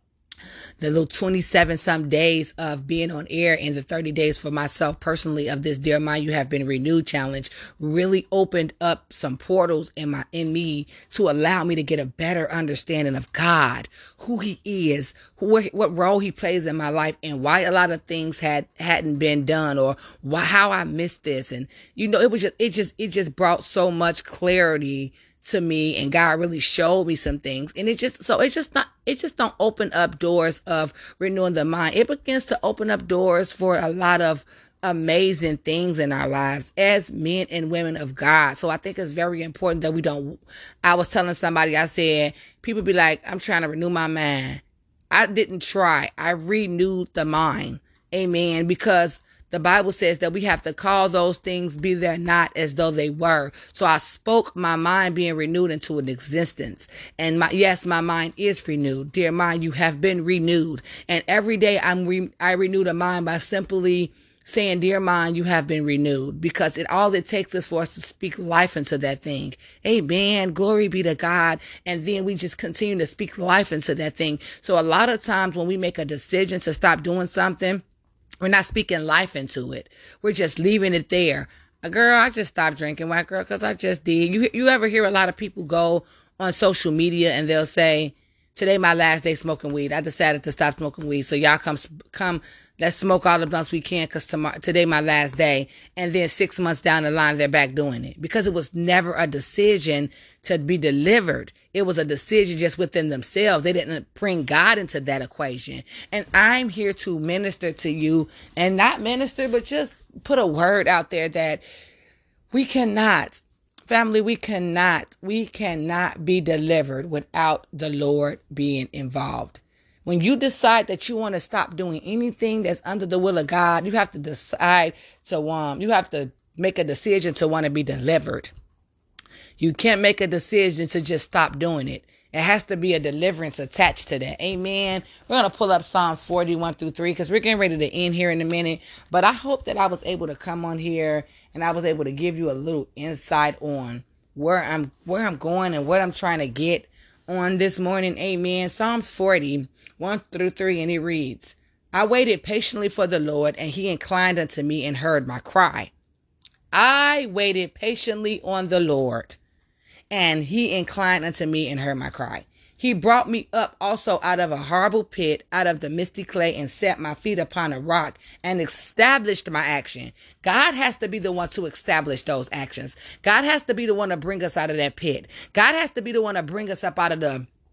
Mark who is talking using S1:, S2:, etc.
S1: the little 27 some days of being on air and the 30 days for myself personally of this Dear Mind You Have Been Renewed challenge really opened up some portals in my, in me to allow me to get a better understanding of God, who he is, who, what role he plays in my life and why a lot of things had, hadn't been done or why, how I missed this. And, you know, it was just, it just, it just brought so much clarity to me and God really showed me some things. And it just, so it just not, it just don't open up doors of renewing the mind. It begins to open up doors for a lot of amazing things in our lives as men and women of God. So I think it's very important that we don't, I was telling somebody, I said, people be like, I'm trying to renew my mind. I didn't try. I renewed the mind. Amen. Because the Bible says that we have to call those things be there not as though they were. So I spoke my mind being renewed into an existence. And my, yes, my mind is renewed. Dear mind, you have been renewed. And every day I'm re, I renew the mind by simply saying, dear mind, you have been renewed because it all it takes is for us to speak life into that thing. Amen. Glory be to God. And then we just continue to speak life into that thing. So a lot of times when we make a decision to stop doing something, we're not speaking life into it. We're just leaving it there. A girl, I just stopped drinking, white girl, because I just did. You you ever hear a lot of people go on social media and they'll say Today my last day smoking weed. I decided to stop smoking weed. So y'all come come let's smoke all the blunts we can cuz tomorrow today my last day and then 6 months down the line they're back doing it because it was never a decision to be delivered. It was a decision just within themselves. They didn't bring God into that equation. And I'm here to minister to you and not minister but just put a word out there that we cannot Family, we cannot, we cannot be delivered without the Lord being involved. When you decide that you want to stop doing anything that's under the will of God, you have to decide to um you have to make a decision to want to be delivered. You can't make a decision to just stop doing it. It has to be a deliverance attached to that. Amen. We're going to pull up Psalms 41 through 3 because we're getting ready to end here in a minute. But I hope that I was able to come on here and I was able to give you a little insight on where I'm where I'm going and what I'm trying to get on this morning. Amen. Psalms 40, 1 through 3, and it reads, I waited patiently for the Lord, and he inclined unto me and heard my cry. I waited patiently on the Lord, and he inclined unto me and heard my cry. He brought me up also out of a horrible pit, out of the misty clay, and set my feet upon a rock and established my action. God has to be the one to establish those actions. God has to be the one to bring us out of that pit. God has to be the one to bring us up out of the